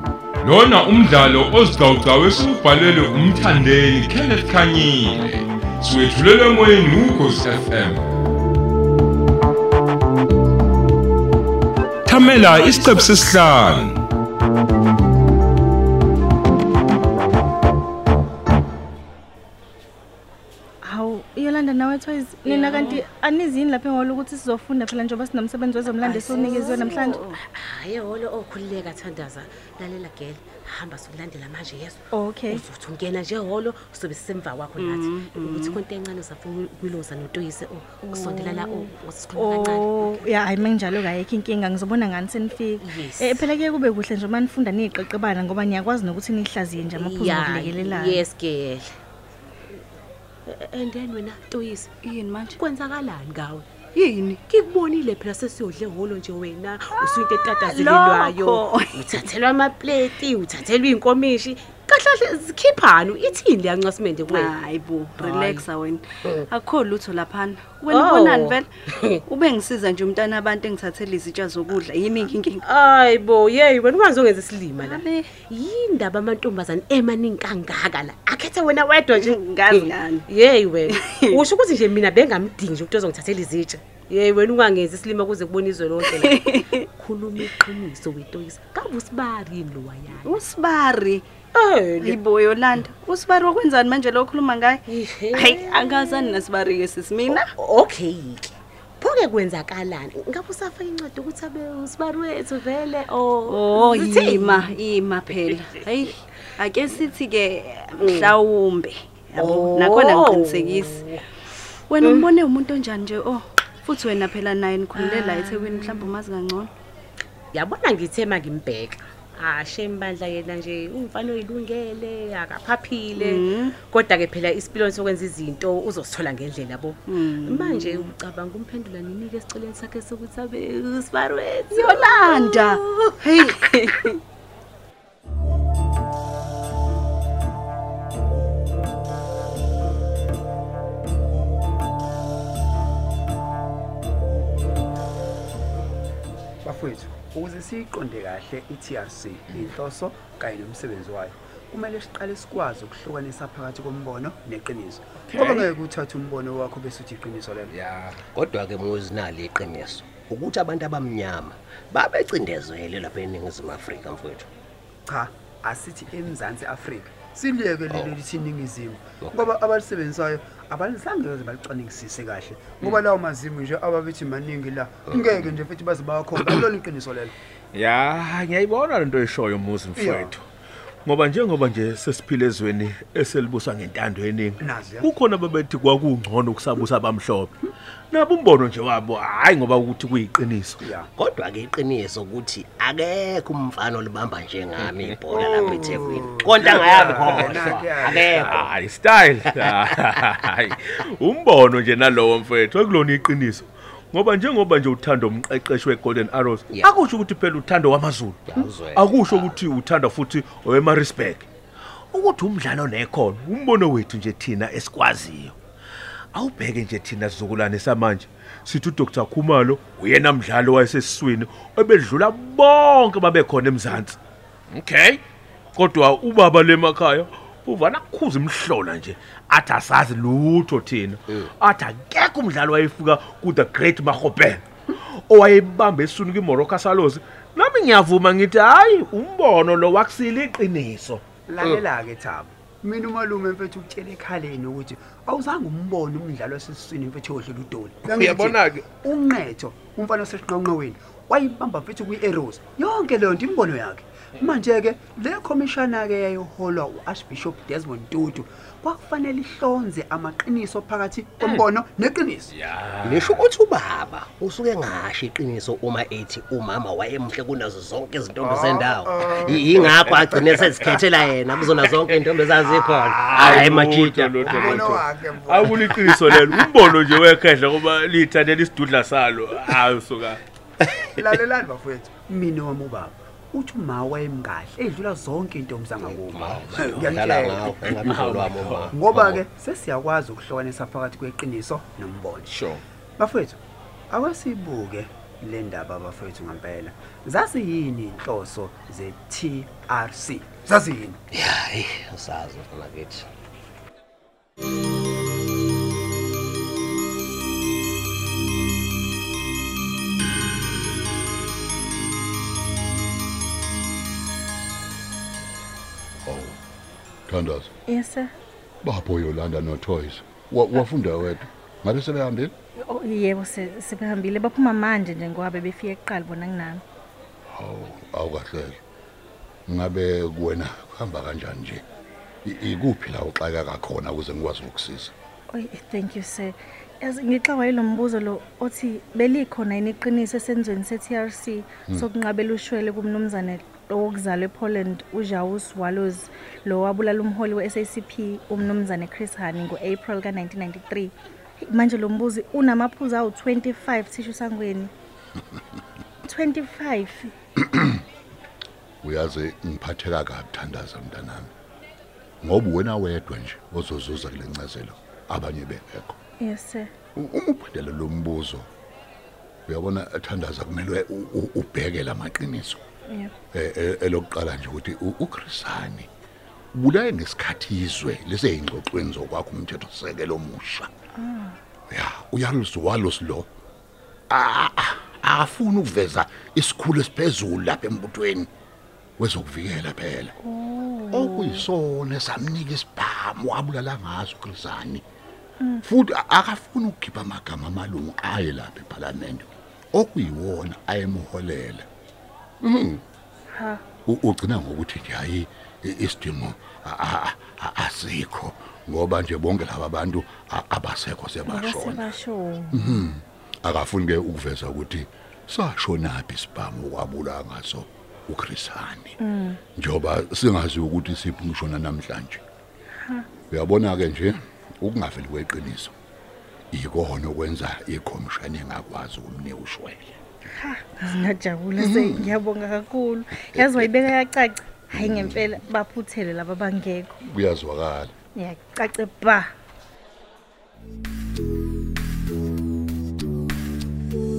Lona umdlalo ozicawucawu esubhalelwe umthandeni Kenneth Khanyile. Swethulelwe emoyeni ukhosi FM Thamela isiqephu sesihlanu Yolanda nawe Twice, nina kanti anizini lapha eholo ukuthi sizofunda phela njengoba sinomsebenzi wezomlando esinikezwe namhlanje. hayi holo okhululeka thandaza lalela gele hamba sokulandela manje yeso Okay. uzothi ungena nje holo sobe sisemva kwakho nathi ukuthi konke encane uzafuna ukuyilungisa notoyise ukusondela la wasikhuluma kancane Oh, ya hayi menginjalo kayekho inkinga ngizobona ngani senifika. Yes. Eh phela ke kube kuhle nje manifunda niqeqebana ngoba niyakwazi nokuthi nihlaziye nje amaphuzu Ya, okulekelelana. yes gele and then wena toyise yini manje? Kwenzakalani ngawe? Yini? Ngikubonile phela sesiyodle holo nje wena usuyinto etatazelelwayo Lokho. uthathelwa amapleti uthathelwa iy'nkomishi. Kahle kahle zikhiphani ithini le yancasimende kwena hayi bo Hayi. relaxa wena. Mm. akukho lutho laphana. Wena Oh. ubonani vele? Ube ngisiza nje umntana abantu engithathele izitsha zokudla. Yini inkinga hayi bo yeyi wena ungazongenza isilima la. Abe. yindaba amantombazane emaningi kangaka la. Akhethe wena wedwa nje Ngazi ngani. yeyi wena. Usho ukuthi nje mina bengamdingi nje ukuthi ozongithathela izitsha yeyi wena ungangenzi isilima kuze kubona izwe lonke la. Khuluma iqiniso wetoyisa. Kabe usibari yini lo wayana usibari. Eh, le- yibo yolanda usibari wakwenzani manje lo khuluma ngaye? Ihe. hayi angazani nasibari-ke sisimina okay-ke pho-ke kwenzakalani? Ngabe usafaka incwadi ukuthi abe usibari wethu vele? Oh zithini? yima yima phela. Hayi ake sithi-ke mhlawumbe. Yabo Oh. nakhona ngiqinisekisi wena umbone umuntu onjani nje? Oh futhi wena phela naye nikhulule la ethekwini mhlawumbe umazi kangcono. Yabona ngithe ma ngimbheka ashame bandla yena nje umfana oyilungele akaphaphile. Mhm. kodwa-ke phela isipiloni sokwenza izinto uzosithola ngendlela bo. Mhm. manje ucabanga umphendula ninike esiceleni sakhe sokuthi abe usibari wethu yolanda! Heyi bafowethu. Ukuze siyiqonde kahle i-TRC inhloso kanye nomsebenzi wayo. Kumele siqale sikwazi ukuhlukanisa phakathi kombono neqiniso. Ngoba ngeke uthathe umbono wakho bese uthi iqiniso lelo ya kodwa-ke muzinali iqiniso. Ukuthi abantu abamnyama babecindezele lapha eningizimu afrika mfowethu. Cha asithi emzansi afrika. Siliyeke lelo lithi iningizimu. Ngoba abalisebenzisayo abalizange baze balicaningisise kahle ngoba lawo mazimu nje ababethi maningi la ngeke nje futhi baze bawakhomba lolo iqiniso lelo. Ya ngiyayibona lento eshoyo muzi mfowethu. Ngoba njengoba nje sesiphila ezweni eselibuswa ngentando eningi Nazi, ya. kukhona babethi kwakungcono ukusabusa abamhlophe. Nabo umbono nje wabo hayi ngoba ukuthi kuyiqiniso. Ya. Kodwa-ke iqiniso ukuthi akekho umfana olibamba njengami ibhola lapha ethekwini konta ngayabi khohlwa Nanti-ke. akekho. Hayi style. Hayi umbono nje nalowo mfowethu ekulona iqiniso. Ngoba njengoba nje uthando umqeqeshi we-golden arrows Yeah. akusho ukuthi phela uthando wamazulu. Yawuzwela. akusho ukuthi uthanda futhi owemarisburg ukuthi umdlalo nekhono umbono wethu nje thina esikwaziyo awubheke nje thina sizukulwane samanje sithi udr. Khumalo uyena mdlalo wayesesiswini obedlula bonke babekhona emzansi. Okay. Kodwa ubaba lemakhaya uvana kukhuza imhlola nje athi asazi lutho thina. Athi akekho umdlalo wayefika ku-the great mahobela owayebamba esiswini kwimoroka salosi nami ngiyavuma ngithi hhayi umbono lo wakusila iqiniso. Lalela-ke thabo. Mina umalume mfethu ukutshela ekhaleni ukuthi awuzange umbone umdlalo wasesiswini mfethu yodlula udoli Uyabona-ke. unqetho umfana osesinqonqweni wayibamba mfethu kwi-eros. Yonke leyo nto imbono yakhe. Manje-ke le khomishana-ke yayiholwa u-archbishop desmond tutu kwakufanele ihlonze amaqiniso phakathi kombono neqiniso. Nisho ukuthi ubaba usuke ngasho iqiniso uma ethi umama wayemhle kunazo zonke izintombi zendawo. I- yingakho agcine sezikhethela yena kuzona zonke iy'ntombi ezazikhona hayi majida Lutho, lutho, Umbono lutho. wakhe, mfowethu. akuliqiniso lelo. Umbono nje wekhehla ngoba liyithandela isidudla salo. Hayi usuka. Lalelani bafowethu mina wami ubaba uthi uma wayemkahle edlula zonke iy'ntombi zangakuma dlala ngawo engamdlalo wami uma ngoba-ke sesiyakwazi ukuhlukanisa phakathi kweqiniso nombono. Sure. Bafowethu awasibuke le ndaba bafethu ngempela zazi yini inhloso ze-TRC zazi yini hayi usazi mfana kithi. Thandaza yes sir. Bapho Yolanda no Toys Wa- wafunda wedwa? Ngabe sebehambile? Oh, yebo se- sebehambile. Baphuma manje nje ngoba befike kuqala bona kunami hawu awukahlele ngabe kuwena kuhamba kanjani nje? I- ikuphi la uxaka khona ukuze ngikwazi ukusiza oy thank you sir. Yazi ngixawa yilo mbuzo lo othi belikhona yini iqiniso esenzweni se-TRC sokunqabela ushwele kumnumzane owokuzalwa ePoland uJaus Wallows lo wabulala umholi we-SACP umnumzane Chris Hani ngo-April ka-1993 Hey, manje lo mbuzi unamaphuzu awu-25 thishu sangweni 25 uyazi ngiphatheka kabi thandaza mntanami. Ngoba wena wedwa nje ozozuza kule ncazelo abanye bengekho. Yes sir. U- uma ubhedela lo mbuzo uyabona thandaza kumele u- u- ubheke lamaqiniso yep Eh, eh, elokuqala nje ukuthi uChrisani ubulaye ngesikhathi izwe liseyingxoxweni zokwakho umthetho sisekelo omusha ya uyaluzwalos lo Ah, ah, akafuni ukuveza isikhulu esiphezulu lapha embuthweni wezokuvikela phela. Okuyisona samnika isibhamu abulala ngaso uChrisani. Futhi a- akafuni ukukhipha amagama amalungu aye lapha eParliament okuyiwona ayemuholela ha. Ugcina ngokuthi nje hayi isidingo asikho ngoba nje bonke laba bantu abasekho sebashona. Basebasho akafuni ke ukuveza ukuthi sashonaphi isibhamu okwabula ngaso uChrisani. Njoba singazi ukuthi siphi ngishona namhlanje. Uyabona ke nje ukungaveli kweqiniso ikona okwenza ikhomishani engakwazi ukumnika ushwele ngajabula sengiyabonga kakhulu. Yazi wayibeka yacaca hayi ngempela baphuthele laba bangekho kuyazwakala. Yacace ba.